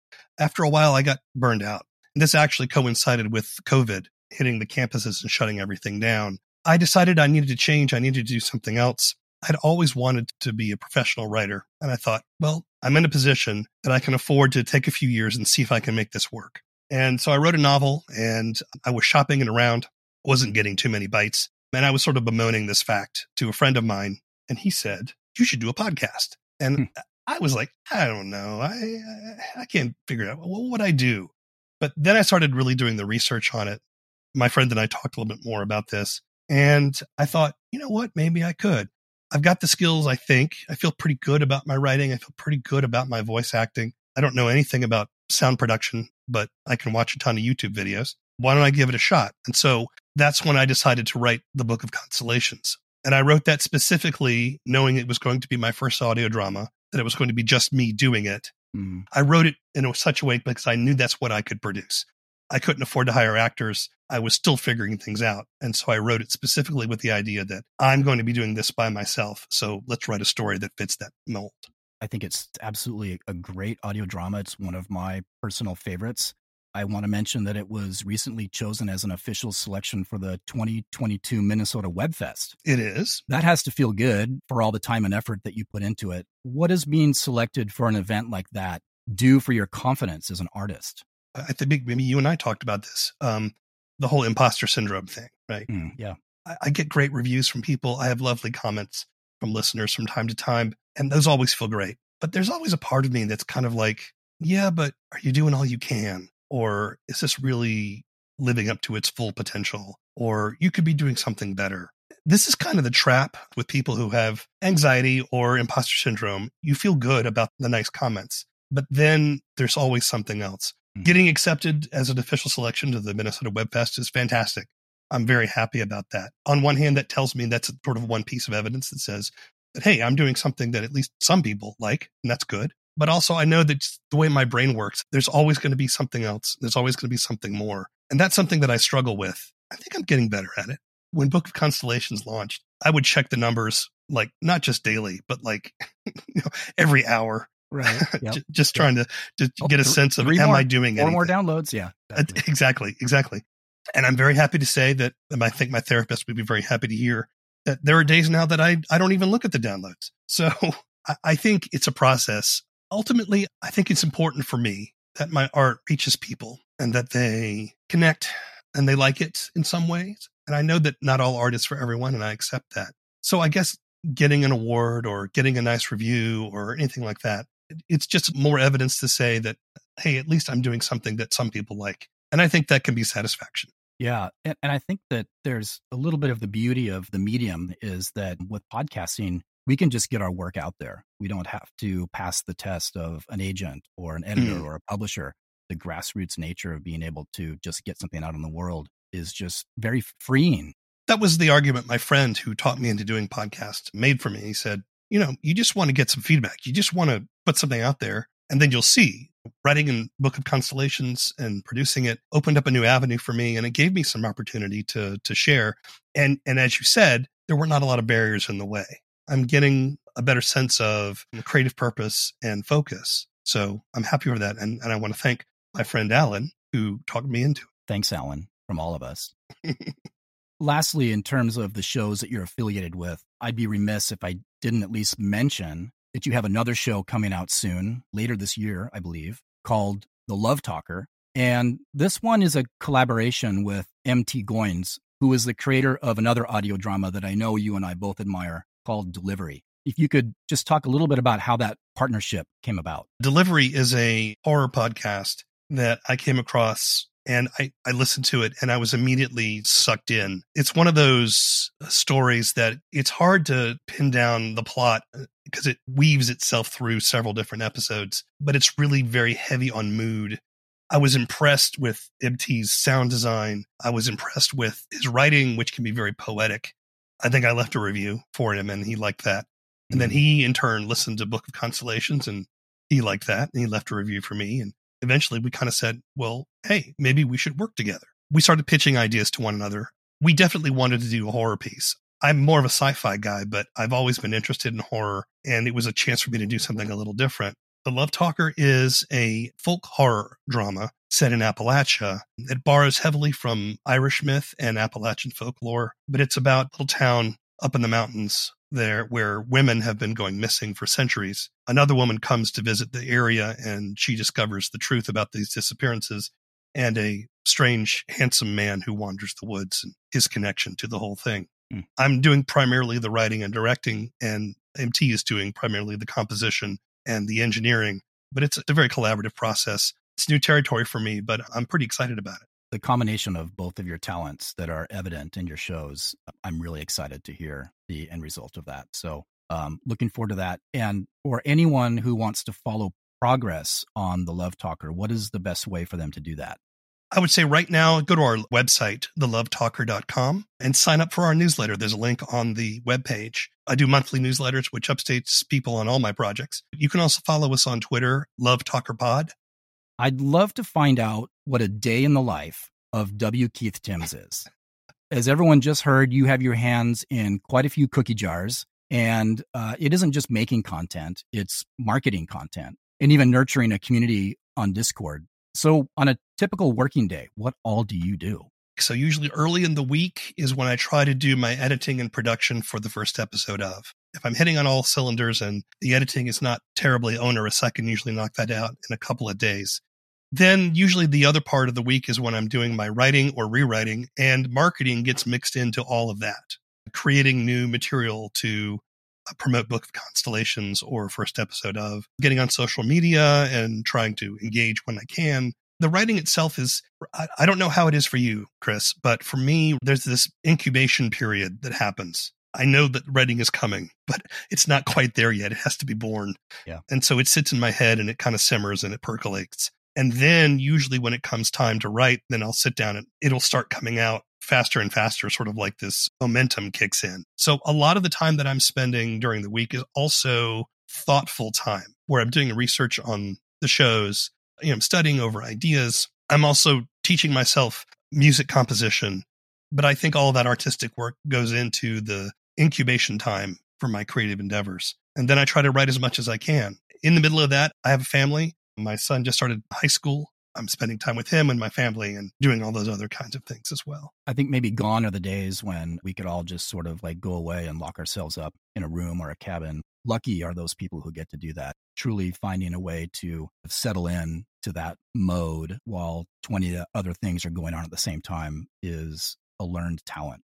after a while, I got burned out this actually coincided with COVID hitting the campuses and shutting everything down. I decided I needed to change. I needed to do something else. I'd always wanted to be a professional writer. And I thought, well, I'm in a position that I can afford to take a few years and see if I can make this work. And so I wrote a novel and I was shopping it around, wasn't getting too many bites. And I was sort of bemoaning this fact to a friend of mine. And he said, you should do a podcast. And hmm. I was like, I don't know. I, I can't figure out what would I do? But then I started really doing the research on it. My friend and I talked a little bit more about this. And I thought, you know what? Maybe I could. I've got the skills, I think. I feel pretty good about my writing. I feel pretty good about my voice acting. I don't know anything about sound production, but I can watch a ton of YouTube videos. Why don't I give it a shot? And so that's when I decided to write the Book of Constellations. And I wrote that specifically knowing it was going to be my first audio drama, that it was going to be just me doing it, Mm. I wrote it in such a way because I knew that's what I could produce. I couldn't afford to hire actors. I was still figuring things out. And so I wrote it specifically with the idea that I'm going to be doing this by myself. So let's write a story that fits that mold. I think it's absolutely a great audio drama. It's one of my personal favorites. I want to mention that it was recently chosen as an official selection for the 2022 Minnesota WebFest. It is. That has to feel good for all the time and effort that you put into it. What does being selected for an event like that do for your confidence as an artist? I think maybe you and I talked about this. Um, the whole imposter syndrome thing, right? Mm, yeah. I, I get great reviews from people. I have lovely comments from listeners from time to time, and those always feel great. But there's always a part of me that's kind of like, yeah, but are you doing all you can? Or is this really living up to its full potential? Or you could be doing something better. This is kind of the trap with people who have anxiety or imposter syndrome. You feel good about the nice comments, but then there's always something else. Mm-hmm. Getting accepted as an official selection to the Minnesota WebFest is fantastic. I'm very happy about that. On one hand, that tells me that's sort of one piece of evidence that says that, hey, I'm doing something that at least some people like, and that's good but also I know that the way my brain works, there's always going to be something else. There's always going to be something more. And that's something that I struggle with. I think I'm getting better at it. When Book of Constellations launched, I would check the numbers like not just daily, but like you know, every hour. Right. Yep. just trying to, to oh, get a sense of am more, I doing it? Four more downloads. Yeah. Exactly. exactly. Exactly. And I'm very happy to say that I think my therapist would be very happy to hear that there are days now that I, I don't even look at the downloads. So I think it's a process ultimately, I think it's important for me that my art reaches people and that they connect and they like it in some ways. And I know that not all art is for everyone, and I accept that. So I guess getting an award or getting a nice review or anything like that, it's just more evidence to say that, hey, at least I'm doing something that some people like. And I think that can be satisfaction. Yeah. And, and I think that there's a little bit of the beauty of the medium is that with podcasting, we can just get our work out there. We don't have to pass the test of an agent or an editor mm. or a publisher. The grassroots nature of being able to just get something out in the world is just very freeing. That was the argument my friend who taught me into doing podcasts made for me. He said, you know, you just want to get some feedback. You just want to put something out there And then you'll see writing in Book of Constellations and producing it opened up a new avenue for me and it gave me some opportunity to to share. And and as you said, there were not a lot of barriers in the way. I'm getting a better sense of creative purpose and focus. So I'm happy with that. And, and I want to thank my friend Alan who talked me into it. Thanks, Alan, from all of us. Lastly, in terms of the shows that you're affiliated with, I'd be remiss if I didn't at least mention that you have another show coming out soon, later this year, I believe, called The Love Talker. And this one is a collaboration with MT Goins, who is the creator of another audio drama that I know you and I both admire called Delivery. If you could just talk a little bit about how that partnership came about. Delivery is a horror podcast that I came across and I, I listened to it and I was immediately sucked in. It's one of those stories that it's hard to pin down the plot because uh, it weaves itself through several different episodes, but it's really very heavy on mood. I was impressed with MT's sound design. I was impressed with his writing, which can be very poetic. I think I left a review for him and he liked that. And then mm-hmm. he in turn listened to Book of Constellations and he liked that and he left a review for me. And eventually we kind of said, well, hey, maybe we should work together. We started pitching ideas to one another. We definitely wanted to do a horror piece. I'm more of a sci fi guy, but I've always been interested in horror, and it was a chance for me to do something a little different. The Love Talker is a folk horror drama set in Appalachia. It borrows heavily from Irish myth and Appalachian folklore, but it's about a little town up in the mountains there where women have been going missing for centuries. Another woman comes to visit the area and she discovers the truth about these disappearances and a strange, handsome man who wanders the woods and his connection to the whole thing. Mm. I'm doing primarily the writing and directing, and MT is doing primarily the composition and the engineering, but it's a very collaborative process. It's new territory for me, but I'm pretty excited about it the combination of both of your talents that are evident in your shows, I'm really excited to hear the end result of that. So, um, looking forward to that. And for anyone who wants to follow progress on the Love Talker, what is the best way for them to do that? I would say right now, go to our website, thelovetalker.com, and sign up for our newsletter. There's a link on the webpage. I do monthly newsletters, which updates people on all my projects. You can also follow us on Twitter, Love Talker Pod. I'd love to find out what a day in the life of W. Keith Tims is. As everyone just heard, you have your hands in quite a few cookie jars, and uh, it isn't just making content, it's marketing content and even nurturing a community on Discord. So, on a typical working day, what all do you do? So, usually early in the week is when I try to do my editing and production for the first episode of. If I'm hitting on all cylinders and the editing is not terribly onerous, I can usually knock that out in a couple of days. Then usually the other part of the week is when I'm doing my writing or rewriting and marketing gets mixed into all of that, creating new material to uh, promote book of constellations or first episode of getting on social media and trying to engage when I can. The writing itself is, I don't know how it is for you, Kris, but for me, there's this incubation period that happens. I know that writing is coming, but it's not quite there yet. It has to be born. Yeah. And so it sits in my head and it kind of simmers and it percolates. And then usually when it comes time to write, then I'll sit down and it'll start coming out faster and faster, sort of like this momentum kicks in. So a lot of the time that I'm spending during the week is also thoughtful time where I'm doing research on the shows. You know, I'm studying over ideas. I'm also teaching myself music composition. But I think all that artistic work goes into the incubation time for my creative endeavors. And then I try to write as much as I can. In the middle of that, I have a family. My son just started high school. I'm spending time with him and my family and doing all those other kinds of things as well. I think maybe gone are the days when we could all just sort of like go away and lock ourselves up in a room or a cabin. Lucky are those people who get to do that. Truly finding a way to settle in to that mode while 20 other things are going on at the same time is a learned talent.